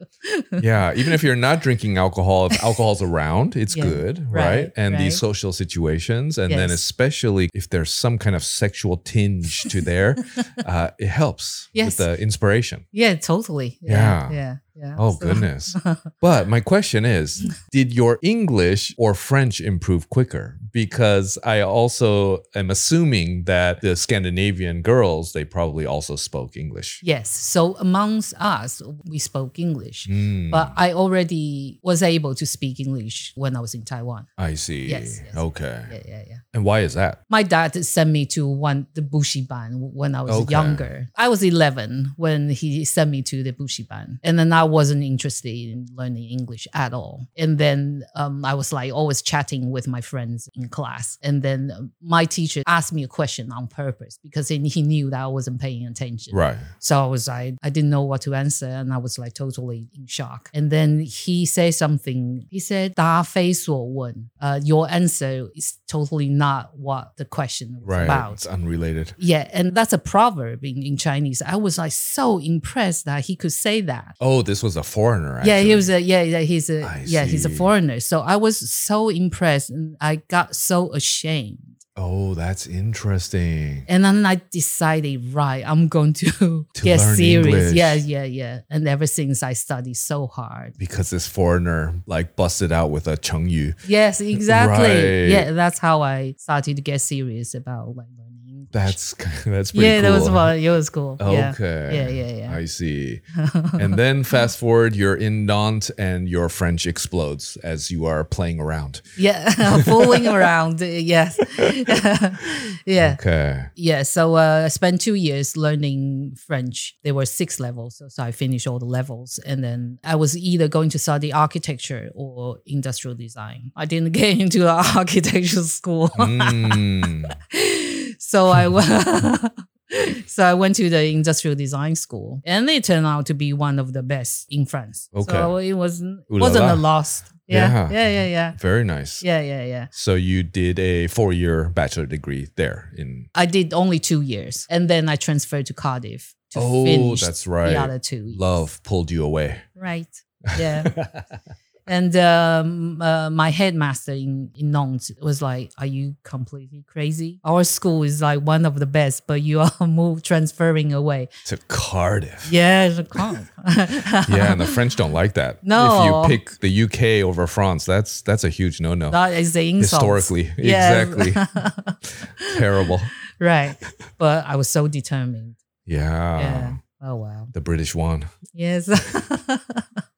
Yeah, even if you're not drinking alcohol, if alcohol's around, it's Yeah. good, right? Right, And the right. social situations, and then Yes. especially if there's some kind of sexual tinge to there, uh, it helps Yes. with the inspiration. Yeah, totally. Yeah. Yeah. Yeah. yeah. Oh So- goodness. But my question is, did your English or French improve quicker? Because I also am assuming that the Scandinavian girls, they probably also spoke English. Yes. So amongst us, we spoke English, Mm, but I already was able to speak English when I was in Taiwan. I see. Yes, yes. Okay. Yeah, yeah, yeah. And why is that? My dad sent me to one the bushi ban when I was Okay. younger. I was eleven when he sent me to the bushi ban, and then I wasn't interested in learning English at all. And then um, I was like always chatting with my friends in class, and then um, my teacher asked me a question on purpose because then he knew that I wasn't paying attention. Right. So I was like, I didn't know what to answer, and I was like totally in shock. And then he said something. He said, "答非所问." Uh, your answer is totally not what the question was Right. about. It's unrelated. Yeah, and that's a proverb in, in Chinese. I was like so impressed that he could say that. Oh, this was a foreigner. Actually. Yeah, he was a yeah, yeah he's a I yeah he's a see. foreigner. So I was so impressed, and I got so ashamed Oh, that's interesting. And then I decided, right, I'm going to, To get learn serious. English. Yeah, yeah, yeah. And ever since I studied so hard. Because this foreigner like busted out with a Cheng Yu. Yes, exactly. Right. Yeah, that's how I started to get serious about like learning English. That's that's pretty yeah, cool. that was fun. It was cool. Yeah. Okay. Yeah, yeah, yeah. I see. and then fast forward, you're in Nantes and your French explodes as you are playing around. Yeah, fooling around. Yes. yeah. Okay. Yeah. So uh, I spent two years learning French. There were six levels. So, so I finished all the levels. And then I was either going to study architecture or industrial design. I didn't get into an architecture school. Mm. so I w- so I went to the industrial design school, and it turned out to be one of the best in France. so Okay. it wasn't Ooh la wasn't la. a loss. Yeah, Yeah. yeah, yeah, yeah, Very nice. yeah, yeah, yeah. So you did a four-year bachelor degree there in. I did only two years, and then I transferred to Cardiff to Oh, finish that's right. the other two. years. Love pulled you away. right? Yeah. And um, uh, my headmaster in, in Nantes was like, Are you completely crazy? Our school is like one of the best, but you are move transferring away. to Cardiff. Yeah, the comp. Yeah, and the French don't like that. No. If you pick the UK over France, that's that's a huge no-no. that is the insult. Historically, Yes. exactly. Terrible. right. But I was so determined. Yeah. Yeah. Oh wow. The British won. Yes.